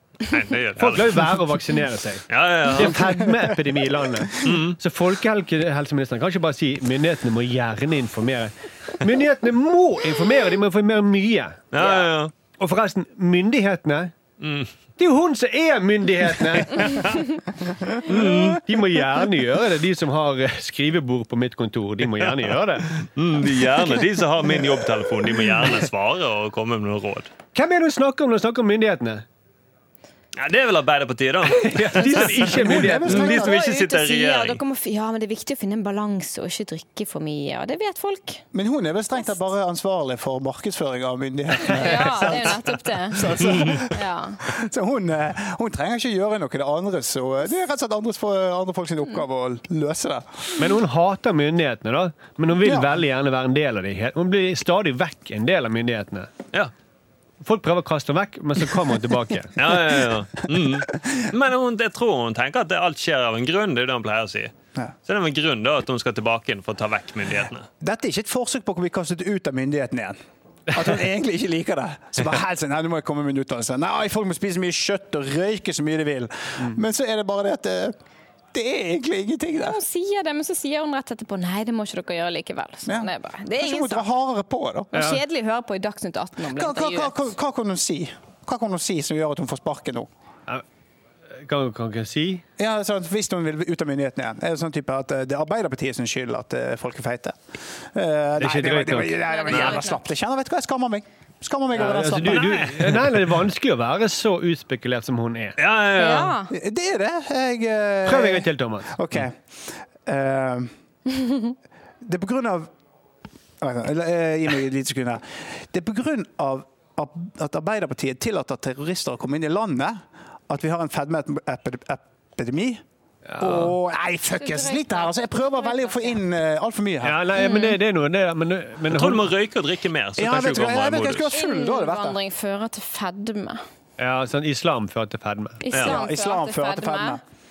Nei, det gjør Folk det. lar jo være å vaksinere seg. Ja, ja, Det ja. er fedmeepidemi i landet. Så folkehelseministeren kan ikke bare si myndighetene må gjerne informere. Myndighetene må informere, de må informere mye. ja, ja, ja. Og forresten, myndighetene Det er jo hun som er myndighetene! Mm. De må gjerne gjøre det, de som har eh, skrivebord på mitt kontor. De må gjerne gjøre det. Mm, de gjerne de som har min jobbtelefon, de må gjerne svare og komme med noen råd. Hvem er det hun snakker om når hun snakker om myndighetene? Ja, det er vel Arbeiderpartiet, da. Ja, de som ikke er myndighetene. De som Hun ikke er ute sitter og i sier, regjering. dere må f- Ja, men det er viktig å finne en balanse og ikke drikke for mye. Og det vet folk. Men hun er vel strengt tatt bare ansvarlig for markedsføring av myndighetene. Ja, det er jo nettopp det. Så, så, Ja. så hun, eh, hun trenger ikke gjøre noe. Det er andres, og eh, det er rett og slett andres, andre folks oppgave å løse det. Men hun hater myndighetene, da. Men hun vil Ja. veldig gjerne være en del av dem. Hun blir stadig vekk en del av myndighetene. Ja. Folk prøver å kaste henne vekk, men så kommer hun tilbake. Ja, ja, ja. Mm. Men hun, jeg tror hun tenker at det alt skjer av en grunn. Det er det hun pleier å si. Ja. Så det er en grunn da at hun skal tilbake igjen for å ta vekk myndighetene. Dette er ikke et forsøk på å bli kastet ut av myndighetene igjen. At hun egentlig ikke liker det. Så bare helt sånn, nei, nå må jeg komme med en utdannelse. Nei, folk må spise mye kjøtt og røyke så mye de vil. Men så er det bare det at det, det er egentlig ingenting der. Hun sier det, men så sier hun rett etterpå nei, det må ikke dere gjøre likevel. Så Ja. det er bare Det er Kanskje hun ingen må dra som hardere på, da. Det var kjedelig å høre på i Dagsnytt 18 om Hva, hva, hva, intervjuet. hva, hva kan hun si? Hva kan hun si som gjør at hun får sparken nå? Kan kan ikke si? Ja, sånn, hvis hun vil ut av myndighetene igjen. Er det sånn type at eh, det er Arbeiderpartiet sin skyld at eh, folk er feite? Eh, Det er nei, ikke drøyt det var, det var, nok. det var, det var Nei, jævla det er slapt. Jeg kjenner, vet du hva, jeg skammer meg. Skammer meg Ja, over den altså, du, slappen. du, nei, nei, det er vanskelig å være så utspekulert som hun er. Ja, ja, ja. Ja. Det er det. Jeg, eh, Prøv en gang til, Thomas. OK. Eh, det er på grunn av Vent, da, eller, eh, Gi meg et lite sekund her. Det er på grunn av ab- at Arbeiderpartiet tillater terrorister å komme inn i landet, at vi har en fedmeepidemi. Og Nei, fuck, jeg sliter her. Altså, jeg prøver veldig å få inn eh, alt altfor mye her. Ja, nei, men det, det er noe det, er- men, men Jeg tror du må røyke og drikke mer. Så Ja, kanskje jeg vet du ikke, jeg kommer vet i ikke, jeg skulle modus. være full, da hadde det vært det. Innvandring fører til fedme. ja, sånn islam fører til fedme. Islam, Ja, islam fører til fedme.